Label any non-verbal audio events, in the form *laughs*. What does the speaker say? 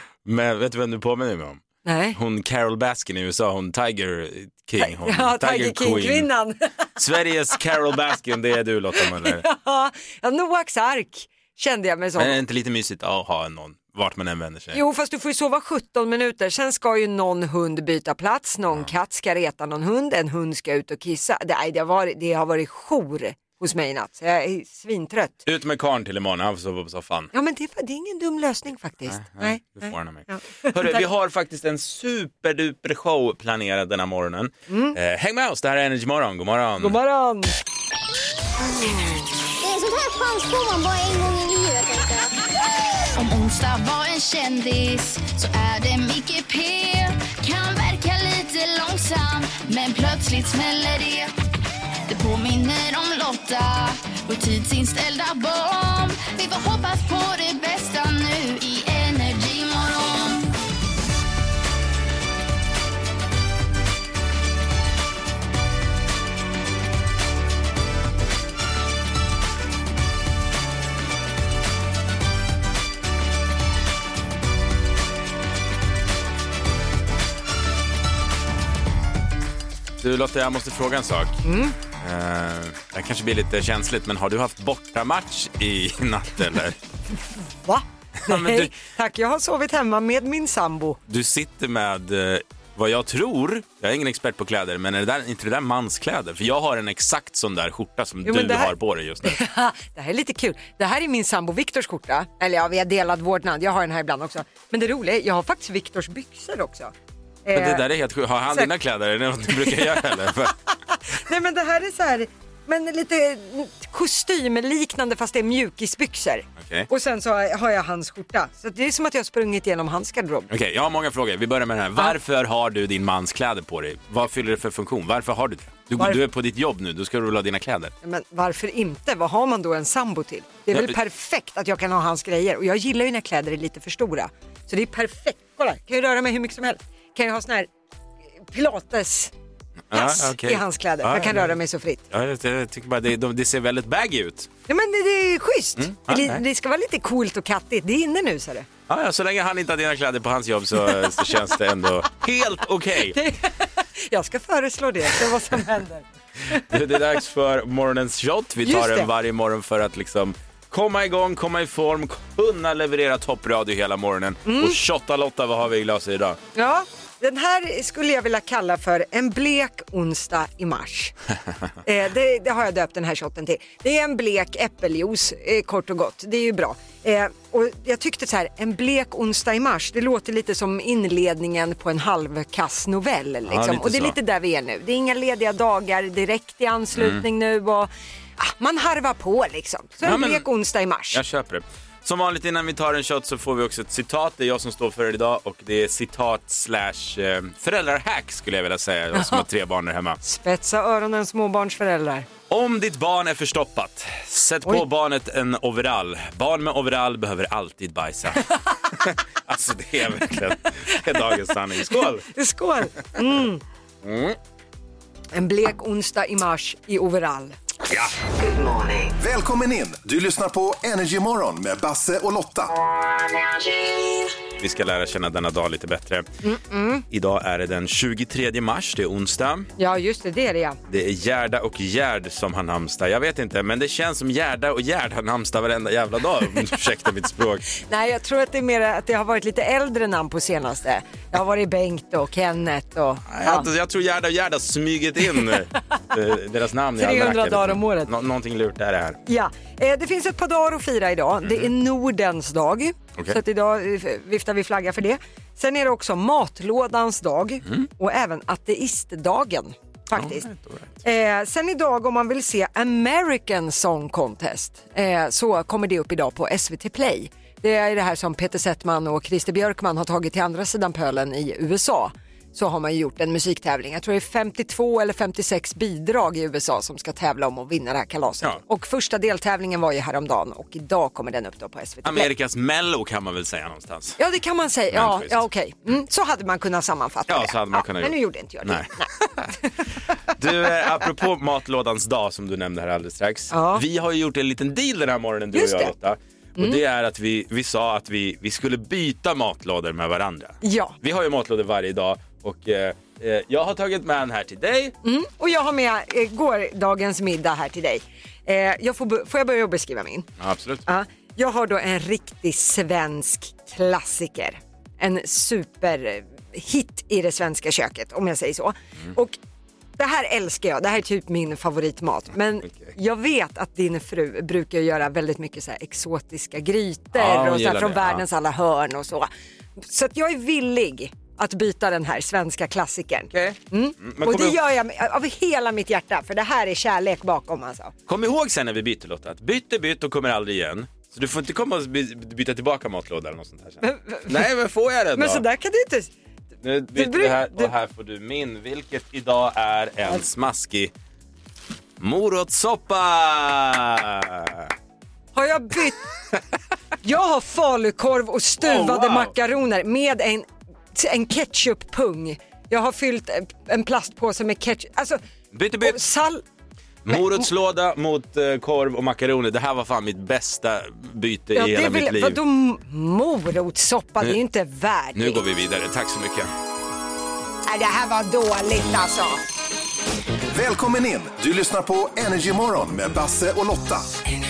Men vet du vem du påminner mig om? Nej. Hon Carol Baskin i USA, hon Tiger King, hon Ja, Tiger King-kvinnan. *laughs* Sveriges Carol Baskin, det är du Lotta Möller. ja, Noaks ark kände jag mig som. Men är det inte lite mysigt att ha någon, vart man än vänder sig? Jo fast du får ju sova 17 minuter, sen ska ju någon hund byta plats, någon katt ska reta någon hund, en hund ska ut och kissa. Det, nej, det, har, varit, det har varit jour hos mig i natt, så jag är svintrött. Ut med karn till imorgon, han får sova på soffan. Ja men det, var- det är ingen dum lösning faktiskt. Nej, Du får den av mig. Ja. *laughs* Hörru, vi har faktiskt en superduper show planerad den här morgonen. Eh, häng med oss, det här är Energy Morgon. God morgon. Mm. God morgon! Det är sånt här chans får man bara en gång i livet. tänkte jag. Om onsdag var en kändis så är det Micke P Kan verka lite långsam men plötsligt smäller det Det påminner om Lotta och tidsinställda barn Vi får hoppas på det bästa nu i Energy morgon. Du Lotta, jag måste fråga en sak. Mm. Eh, det kanske blir lite känsligt, men har du haft bortamatch i *laughs* natt eller? Va? Ja, men *laughs* Nej, du- tack, jag har sovit hemma med min sambo. *laughs* Du sitter med eh, vad jag tror, jag är ingen expert på kläder, men är det där, inte det där manskläder? För jag har en exakt sån där skjorta som Jo, men du det här- har på dig just nu. *laughs* Ha, det här är lite kul. Det här är min sambo Viktors skjorta. Eller ja, vi har delat vårdnad. Jag har den här ibland också. Men det roliga är, jag har faktiskt Viktors byxor också. Men det Eh, där är helt sjukt. Har han så- dina kläder? Är det något du brukar göra eller? *laughs* För- Nej men det här är så här, men lite eh, kostymliknande fast det är mjukisbyxor. Okej. Och sen så har jag hans skjorta. Så det är som att jag har sprungit igenom hans garderob. Okej, jag har många frågor. Vi börjar med den här. Varför har du din mans kläder på dig? Vad fyller det för funktion? Varför har du det? Du, Varför- du är på ditt jobb nu, då ska du väl ha dina kläder? Men varför inte? Vad har man då en sambo till? Det är Ja, väl det- perfekt att jag kan ha hans grejer. Och jag gillar ju när kläder är lite för stora. Så det är perfekt. Kolla, kan jag röra mig hur mycket som helst. Kan jag ha sån här pilates pass Ja, Ah, okej. i hans kläder. Ja, jag kan ja, röra mig så fritt. Ja, jag, jag tycker bara det, de, det ser väldigt baggy ut. Nej men det, det är schysst. Ja, det, Mm. Ah, nej. det ska vara lite coolt och kattigt. Det är inne nu ser du. Ja, ja, så länge han inte har dina kläder på hans jobb *laughs* så, så känns det ändå helt okej. *laughs* Jag ska föreslå det, se vad som *laughs* händer. Det, det är dags för morgonens shot. Vi Just tar det. den varje morgon för att liksom komma igång, komma i form, kunna leverera toppradio hela morgonen. Mm. Och shotta Lotta, vad har vi i glaset idag? Ja, den här skulle jag vilja kalla för en blek onsdag *laughs* i mars. eh, det, det har jag döpt den här shotten till. Det är en blek äppeljuice eh, kort och gott, det är ju bra. Eh, och jag tyckte så här, en blek onsdag i mars, det låter lite som inledningen på en halvkass novell. Liksom. lite och det är så. lite där vi är nu. Det är inga lediga dagar direkt i anslutning nu och ah, man harvar på liksom. Så en Mm. Ja, men- blek onsdag i mars. Jag köper det. Som vanligt innan vi tar en shot så får vi också ett citat. Det är jag som står för det idag och det är citat slash eh, föräldrahack skulle jag vilja säga, jag *laughs* som har tre barn där hemma. Spetsa öronen småbarnsföräldrar. Om ditt barn är förstoppat, sätt på Oj. barnet en overall. Barn med overall behöver alltid *laughs* bajsa. alltså det är verkligen det är dagens sanning. Skål! Skål! Mm. En blek onsdag i mars i overall. Välkommen in! Du lyssnar på Energy Morgon med Basse och Lotta. Vi ska lära känna denna dag lite bättre. Idag är det den 23 mars, det är onsdag. Ja, just det, det är det ja. Det är Gerda och Gerd som har namnsdag. Jag vet inte, men det känns som Gerda och Gerd har namnsdag varenda jävla dag. *laughs* om du Ursäkta mitt språk. Nej, jag tror att det är mer att det har varit lite äldre namn på senaste. Det har varit Bengt och Kenneth och... Nej, Ja. Jag, jag tror Gerda och Gerd har smugit in eh, deras namn i 300 almanackan. dagar om året. Nå- någonting lurt är det här. Ja, eh, det finns ett par dagar att fira idag. Det är Nordens dag, Mhm. Okej. så att idag eh, viftar vi flagga för det. Sen är det också matlådans dag Mhm. och även ateistdagen faktiskt. Eh, sen idag om man vill se American Song Contest eh, så kommer det upp idag på SVT Play. Det är det här som Peter Settman och Christer Björkman har tagit till andra sidan pölen i USA. så har man ju gjort en musiktävling. Jag tror det är 52 eller 56 bidrag i USA som ska tävla om att vinna det här kalaset. Ja. Och första deltävlingen var ju häromdagen och idag kommer den upp då på SVT Play. Amerikas mello kan man väl säga någonstans. Ja det kan man säga, ja, Mellanqvist. ja okej. Mm, så hade man kunnat sammanfatta Ja, det. så hade man kunnat men gjort. nu gjorde inte jag det. Nej. Du, eh, apropå matlådans dag som du nämnde här alldeles strax. Ja. Vi har ju gjort en liten deal den här morgonen du Just och jag det. Mm. Lotta. Och det är att vi, vi sa att vi, vi skulle byta matlådor med varandra. Ja. Vi har ju matlådor varje dag och eh, eh, jag har tagit med en här till dig. Mm, och jag har med eh, gårdagens middag här till dig. Eh, jag får, bo- får jag börja beskriva min? Ja, absolut. Ja, jag har då en riktig svensk klassiker. En superhit i det svenska köket om jag säger så. Mm. Och det här älskar jag, det här är typ min favoritmat. Men Okej. jag vet att din fru brukar göra väldigt mycket så här exotiska grytor Ja, hon och så gillar här från det, ja. världens alla hörn och så. Så att jag är villig att byta den här svenska klassikern. Okej. Mm. Mm, men och kommer det du- gör jag med- av hela mitt hjärta för det här är kärlek bakom alltså. Kom ihåg sen när vi byter Lotta, att byt är bytt och kommer aldrig igen. Så du får inte komma och by- byta tillbaka matlåda eller något sånt här sen. Nej men får jag den Men då? så där kan du inte... Nu byter bru- vi här det- Alltså- och här får du min, vilket idag är en smaskig morotssoppa! Har jag *laughs* bytt? jag har falukorv och stuvade Oh, wow. makaroner med en, en ketchuppung. Jag har fyllt en- en plastpåse med ketchup. Alltså, Byter bytt. och sal- Morotslåda mot eh, korv och makaroner. Det här var fan mitt bästa byte ja, i hela det mitt vill, liv. vadå m- morotssoppa? Det är ju inte värdigt. Nu går vi vidare, tack så mycket. Nej, det här var dåligt alltså. Välkommen in! Du lyssnar på Energy Morgon med Basse och Lotta.